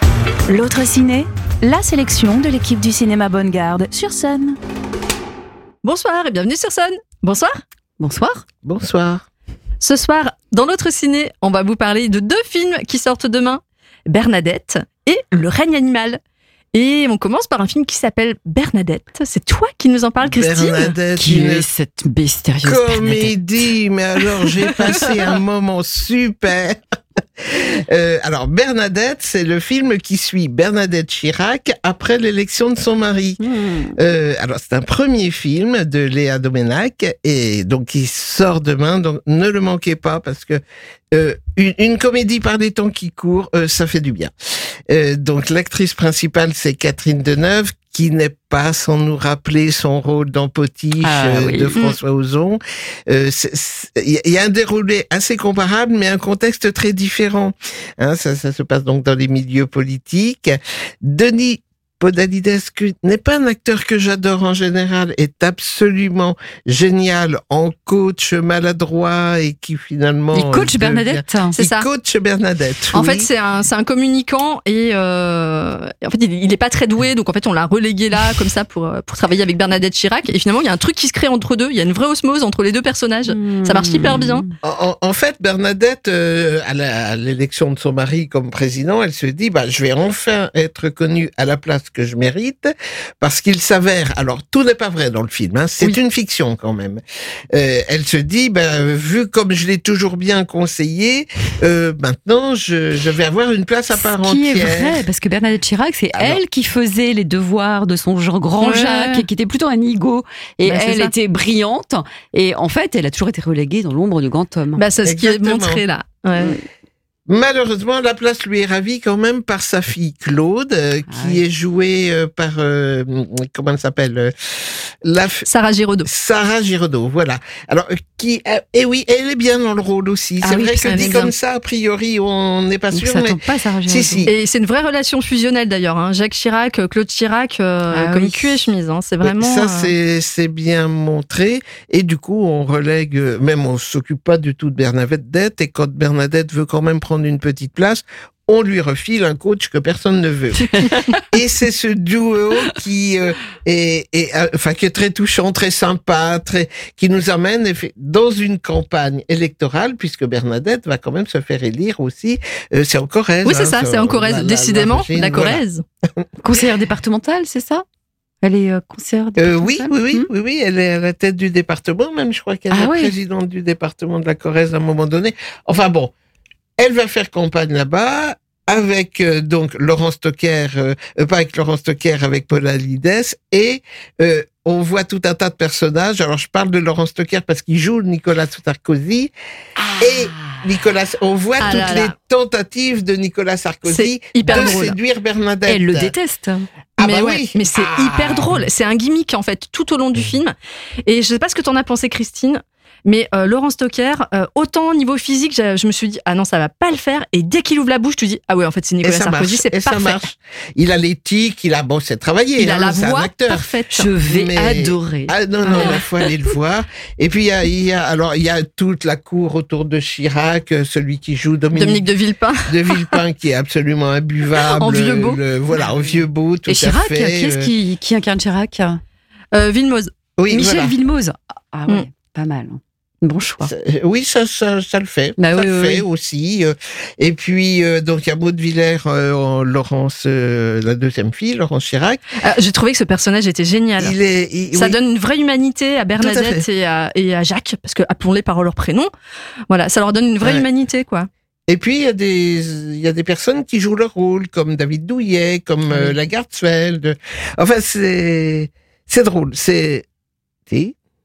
L'autre ciné, la sélection de l'équipe du cinéma Bonne Garde sur scène. Bonsoir et bienvenue sur scène. Bonsoir. Bonsoir. Bonsoir. Ce soir, dans notre ciné, on va vous parler de deux films qui sortent demain Bernadette et Le règne animal. Et on commence par un film qui s'appelle Bernadette. C'est toi qui nous en parles, Christine Bernadette, Qui une est cette mystérieuse Bernadette comédie, mais alors j'ai passé un moment super. Euh, alors Bernadette, c'est le film qui suit Bernadette Chirac après l'élection de son mari. Hmm. Euh, alors c'est un premier film de Léa Domenac et donc il sort demain, donc ne le manquez pas parce que euh, une, une comédie par des temps qui courent, euh, ça fait du bien. Euh, donc l'actrice principale c'est Catherine Deneuve qui n'est pas sans nous rappeler son rôle dans Potiche Ah, euh, oui. de François Ozon. Euh, Il y a un déroulé assez comparable, mais un contexte très différent. Hein, ça, ça se passe donc dans les milieux politiques. Denis Podalides, qui n'est pas un acteur que j'adore en général, est absolument génial en coach maladroit et qui finalement... Il coach Bernadette. C'est Il ça. coach Bernadette. En oui. fait, c'est un, c'est un communicant et euh, en fait, il, il est pas très doué, donc en fait, on l'a relégué là comme ça pour euh, pour travailler avec Bernadette Chirac. Et finalement, il y a un truc qui se crée entre deux. Il y a une vraie osmose entre les deux personnages. Ça marche hyper bien. En, fait, Bernadette, euh, à l'élection de son mari comme président, elle se dit, bah, je vais enfin être connue à la place que je mérite, parce qu'il s'avère, alors tout n'est pas vrai dans le film, hein, c'est Oui. une fiction quand même. Euh, elle se dit, bah, vu comme je l'ai toujours bien conseillé, euh, maintenant je, je vais avoir une place à part Ce qui est entière. vrai, parce que Bernadette Chirac, c'est elle qui faisait les devoirs de son genre grand Ouais. Jacques, et qui était plutôt un ego. Et c'est elle était brillante. Et en fait, elle a toujours été reléguée dans l'ombre du grand homme. Bah, c'est ce qui est montré là. Ouais. Malheureusement, la place lui est ravie quand même par sa fille Claude, euh, qui Ah oui. est jouée euh, par euh, comment elle s'appelle la f- Sarah Giraudot. Sarah Giraudot, voilà. Alors, qui, et oui, elle est bien dans le rôle aussi. Ah c'est oui, vrai que dit comme ça, a priori, on n'est pas sûr, ça mais pas, Sarah Giraudot. si. Et c'est une vraie relation fusionnelle d'ailleurs. Hein. Jacques Chirac, Claude Chirac, Ah comme oui. cul et chemise. Hein. C'est vraiment. ça, c'est bien montré. Et du coup, on relègue, même on s'occupe pas du tout de Bernadette. Et quand Bernadette veut quand même prendre une petite place, on lui refile un coach que personne ne veut. et c'est ce duo qui euh, est, est, euh, enfin, qui est très touchant, très sympa, très, qui nous amène dans une campagne électorale, puisque Bernadette va quand même se faire élire aussi. Euh, c'est en Corrèze. Oui, c'est hein, ça, c'est en la- Corrèze. la- la Décidément, la voilà. Corrèze. Conseillère départementale, c'est ça? Elle est euh, conseillère Euh, départementale oui, oui, oui, Hmm? oui, oui, elle est à la tête du département, même je crois qu'elle Ah est oui. présidente du département de la Corrèze à un moment donné. Enfin bon, elle va faire campagne là-bas avec euh, donc Laurent Stocker, euh, euh, pas avec Laurent Stocker, avec Paul Alides, et euh, on voit tout un tas de personnages. Alors je parle de Laurent Stocker parce qu'il joue Nicolas Sarkozy, et Nicolas, on voit Ah toutes là les là. tentatives de Nicolas Sarkozy hyper de drôle. séduire Bernadette. Elle le déteste. Ah mais bah ouais, oui. mais c'est Ah. hyper drôle. C'est un gimmick en fait tout au long du film. Et je sais pas ce que t'en as pensé, Christine. Mais euh, Laurent Stocker, euh, autant au niveau physique, je, je me suis dit ah non ça va pas le faire. Et dès qu'il ouvre la bouche, tu dis ah ouais en fait c'est Nicolas. Sarkozy, c'est Et ça parfait. marche. Il a l'éthique, il a bon, c'est travaillé. Il a hein, la voix acteur. parfaite. Je vais Mais- adorer. Ah non non, il faut aller le voir. Et puis il y a, y a alors il y a toute la cour autour de Chirac, euh, celui qui joue Dominique, Dominique de Villepin. de Villepin qui est absolument imbuvable. En vieux beau. le- voilà, en vieux beau, tout Et Chirac, à fait. qui est-ce euh, qui, qui incarne Chirac? Euh, Villemose. Oui, Michel voilà. Villemose. Ah ouais, Mm. pas mal. Bon choix. Euh, Oui, ça, ça, ça le fait. Bah ça oui, le oui, fait oui. aussi. euh, Et puis, euh, donc, il y a Maud Villers, euh, en Laurence, euh, la deuxième fille, Laurence Chirac. Euh, J'ai trouvé que ce personnage était génial. Il est, il- Ça donne une vraie humanité à Bernadette et à, et à Jacques, parce que appelons-les par leur prénom. Voilà, ça leur donne une vraie Ouais. humanité, quoi. Et puis, il y, a des, il y a des personnes qui jouent leur rôle, comme David Douillet, comme Oui. Lagarde Sweld. Enfin, c'est, c'est drôle. C'est,